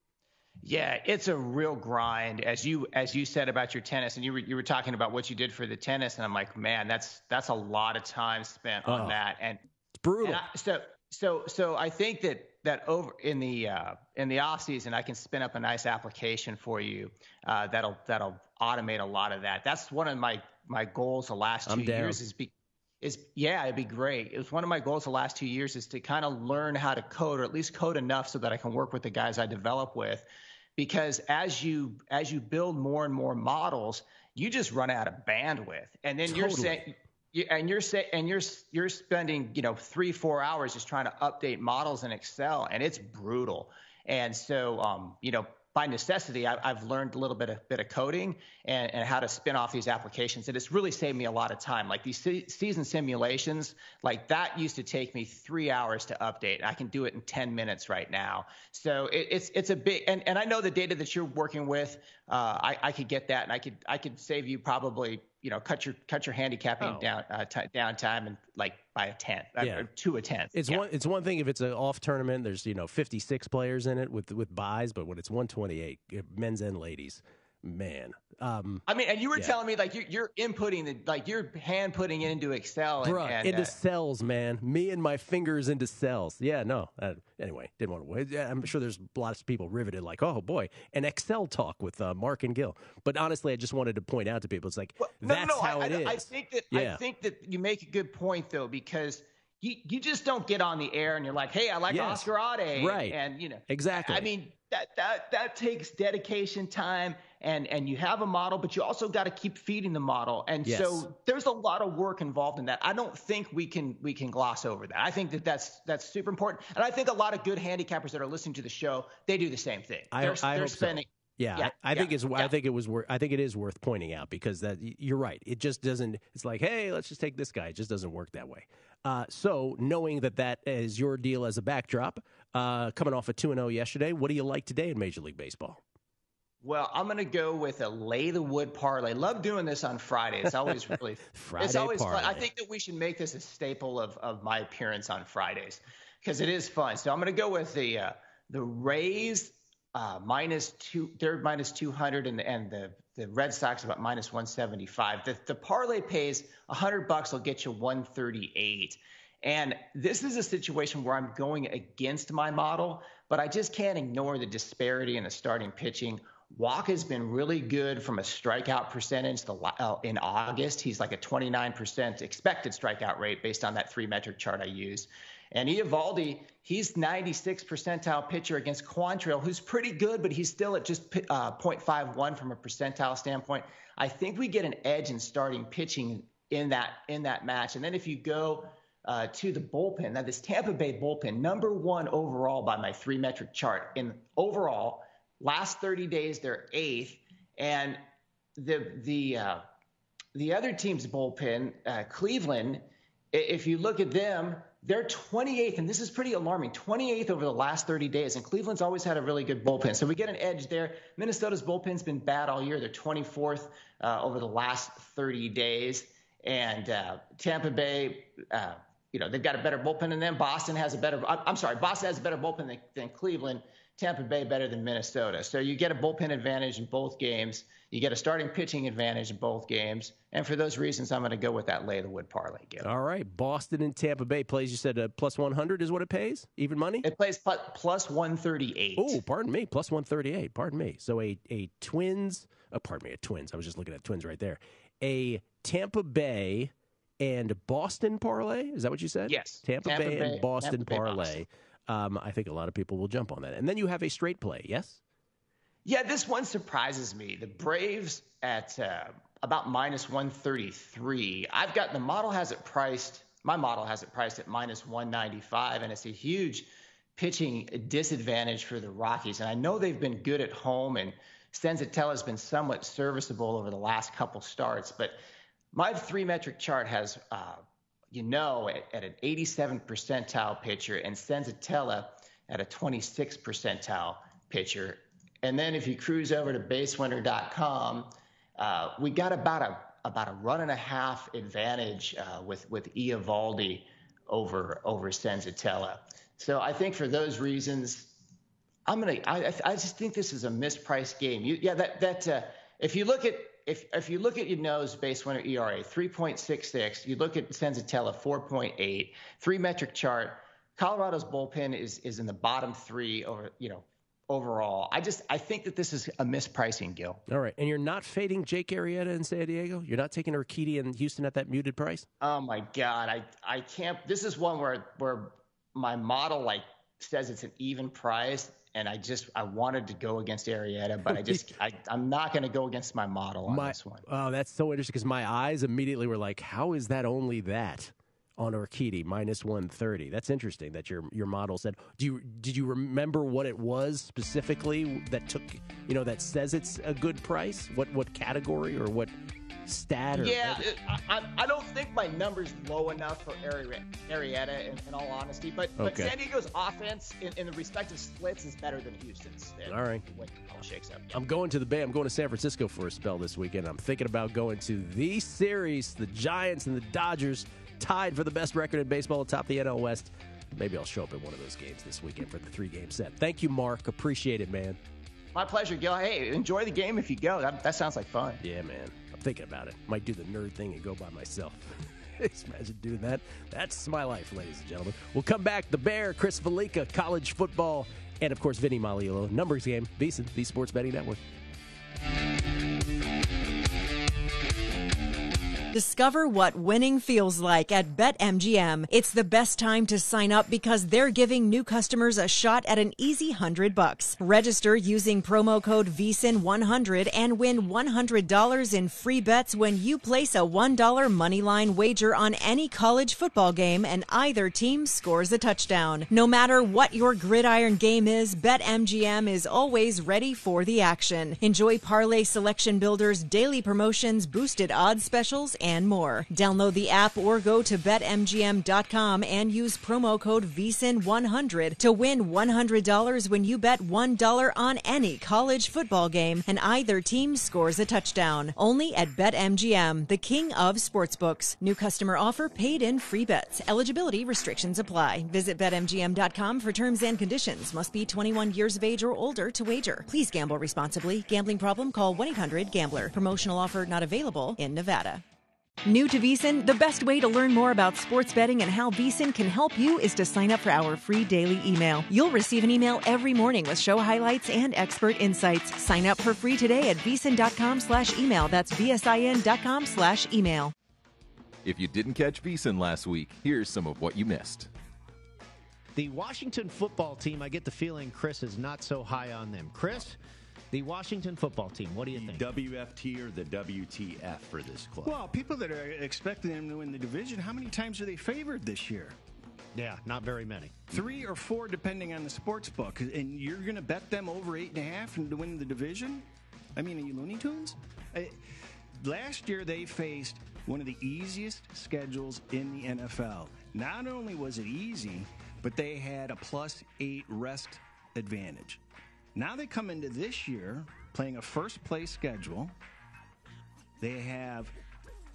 Yeah, it's a real grind, as you as you said about your tennis, and you were you were talking about what you did for the tennis, and I'm like, man, that's that's a lot of time spent on Oh, that, and It's brutal. and I, so so so I think that that over in the uh, in the off season, I can spin up a nice application for you uh, that'll that'll automate a lot of that. That's one of my my goals the last 2 I'm down. years is be is yeah, it'd be great. It was one of my goals the last two years is to kind of learn how to code or at least code enough so that I can work with the guys I develop with. Because as you as you build more and more models, you just run out of bandwidth, and then you're saying. And you're say, and you're you're spending you know three four hours just trying to update models in Excel, and it's brutal. And so um, you know by necessity, I, I've learned a little bit of bit of coding and, and how to spin off these applications, and it's really saved me a lot of time. Like these se- season simulations, like that used to take me three hours to update. I can do it in ten minutes right now. So it, it's it's a big and, and I know the data that you're working with. Uh, I, I could get that, and I could I could save you probably you know cut your cut your handicapping Oh. down uh, t- down time and like by a tenth, uh, Yeah. or to a tenth. It's Yeah. one. It's one thing if it's an off tournament. There's you know 56 players in it with with buys, but when it's 128, eh, men's and ladies, man. Um, I mean, and you were Yeah. telling me like you're, you're inputting the like you're hand putting it into Excel and, Bruh, and into uh, cells, man. Me and my fingers into cells. Yeah, no. Uh, anyway, didn't want to wait. Yeah, I'm sure there's lots of people riveted, like, oh boy, an Excel talk with uh, Mark and Gill. But honestly, I just wanted to point out to people, it's like Well, no, that's no, no, how I, it I, is. I think that Yeah. I think that you make a good point though because you you just don't get on the air and you're like, hey, I like Yes. Oscar Otte, Right. And you know, Exactly. I mean, that that that takes dedication, time, and and you have a model, but you also got to keep feeding the model. And Yes. so there's a lot of work involved in that. I don't think we can we can gloss over that. I think that that's that's super important. And I think a lot of good handicappers that are listening to the show, they do the same thing. I, they're I they're hope so. Yeah, Yeah, I, I think yeah, it's. I think it was. Worth, I think it is worth pointing out because that you're right. It just doesn't. It's like, hey, let's just take this guy. It just doesn't work that way. Uh, so knowing that that is your deal as a backdrop, uh, coming off a two and zero yesterday, what do you like today in Major League Baseball? Well, I'm going to go with a lay the wood parlay. Love doing this on Friday. It's always really Friday It's always fun. I think that we should make this a staple of, of my appearance on Fridays because it is fun. So I'm going to go with the uh, the Rays uh, minus two, they're minus 200, and, and the the Red Sox about minus 175. The the parlay pays 100 bucks will get you 138. And this is a situation where I'm going against my model, but I just can't ignore the disparity in the starting pitching. Walk has been really good from a strikeout percentage. The, uh, in August, he's like a 29% expected strikeout rate based on that three metric chart I use. And Eovaldi, he's 96 percentile pitcher against Quantrill, who's pretty good, but he's still at just uh, 0.51 from a percentile standpoint. I think we get an edge in starting pitching in that in that match. And then if you go uh, to the bullpen, now this Tampa Bay bullpen, number one overall by my three metric chart. In overall, last 30 days they're eighth, and the the uh, the other team's bullpen, uh, Cleveland, if you look at them, they're 28th, and this is pretty alarming. 28th over the last 30 days, and Cleveland's always had a really good bullpen, so we get an edge there. Minnesota's bullpen's been bad all year; they're 24th uh, over the last 30 days, and uh, Tampa Bay. Uh, you know they've got a better bullpen than them. Boston has a better. I'm sorry, Boston has a better bullpen than, than Cleveland. Tampa Bay better than Minnesota. So you get a bullpen advantage in both games. You get a starting pitching advantage in both games. And for those reasons, I'm going to go with that lay the wood parlay. Gill. All right, Boston and Tampa Bay plays. You said uh, plus one hundred is what it pays, even money. It plays plus, plus 138. Oh, pardon me, plus one thirty eight. Pardon me. So a a Twins. Uh, pardon me, a Twins. I was just looking at Twins right there. A Tampa Bay and Boston parlay. Is that what you said? Yes. Tampa, Tampa Bay, Bay- and Boston Bay, parlay. Um, I think a lot of people will jump on that. And then you have a straight play. Yes. Yeah, this one surprises me. The Braves at uh, about minus 133. I've got the model has it priced. My model has it priced at minus 195, and it's a huge pitching disadvantage for the Rockies. And I know they've been good at home, and Senzatela has been somewhat serviceable over the last couple starts. But my three metric chart has, uh, you know, at, an 87 percentile pitcher, and Senzatela at a 26 percentile pitcher. And then if you cruise over to basewinner.com, uh, we got about a about a run and a half advantage uh, with with Eovaldi over over Senzatela. So I think for those reasons, I'm gonna. I I just think this is a mispriced game. You, yeah, that that uh, if you look at if if you look at your nose base winner ERA 3.66, you look at Senzatela 4.8, three metric chart. Colorado's bullpen is is in the bottom three over you know overall. I just I think that this is a mispricing, Gill. All right, and you're not fading Jake Arrieta in San Diego. You're not taking Urquidy in Houston at that muted price. Oh my God, I I can't. This is one where where my model like says it's an even price, and I just I wanted to go against Arrieta, but I just I I'm not going to go against my model on My- this one. Oh, that's so interesting because my eyes immediately were like, "How is that only that on Urquidy minus one thirty? That's interesting that your your model said. Do you did you remember what it was specifically that took you know that says it's a good price? What what category or what stat? Or Yeah, it- I, I, don't think my number's low enough for Ari- Arrieta, in, in all honesty. But, but San Diego's offense in, in the respective splits is better than Houston's. All right. it all shakes up. I'm going to the Bay. I'm going to San Francisco for a spell this weekend. I'm thinking about going to the series. The Giants and the Dodgers tied for the best record in baseball atop the NL West. Maybe I'll show up at one of those games this weekend for the three game set. Thank you, Mark. Appreciate it, man. My pleasure, Gill. Hey, enjoy the game if you go. That, that sounds like fun. Yeah, man. Thinking about it. Might do the nerd thing and go by myself. Just Imagine doing that. That's my life, ladies and gentlemen. We'll come back. The Bear, Chris Fallica, college football, and of course, Vinny Magliulo. Numbers game, VSIN, the Sports Betting Network. Discover what winning feels like at BetMGM. It's the best time to sign up because they're giving new customers a shot at an easy 100 bucks. Register using promo code VSIN100 and win $100 in free bets when you place a $1 moneyline wager on any college football game and either team scores a touchdown. No matter what your gridiron game is, BetMGM is always ready for the action. Enjoy parlay selection builders, daily promotions, boosted odds specials, more. Download the app or go to betmgm.com and use promo code VSIN100 to win $100 when you bet $1 on any college football game and either team scores a touchdown. Only at BetMGM, the king of sportsbooks. New customer offer paid in free bets. Eligibility restrictions apply. Visit BetMGM.com for terms and conditions. Must be 21 years of age or older to wager. Please gamble responsibly. Gambling problem? Call 1 800 Gambler. Promotional offer not available in Nevada. New to VSIN, the best way to learn more about sports betting and how VSIN can help you is to sign up for our free daily email. You'll receive an email every morning with show highlights and expert insights. Sign up for free today at VSIN.com slash email. That's VSIN.com slash email. If you didn't catch VSIN last week, here's some of what you missed. The Washington football team, I get the feeling Chris is not so high on them. Chris, the Washington football team, what do you think? WFT or the WTF for this club? Well, people that are expecting them to win the division, how many times are they favored this year? Yeah, not very many. Three or four, depending on the sports book. And you're going to bet them over eight and a half and to win the division? I mean, are you Looney Tunes? I, last year, they faced one of the easiest schedules in the NFL. Not only was it easy, but they had a plus eight rest advantage. Now they come into this year playing a first place schedule. They have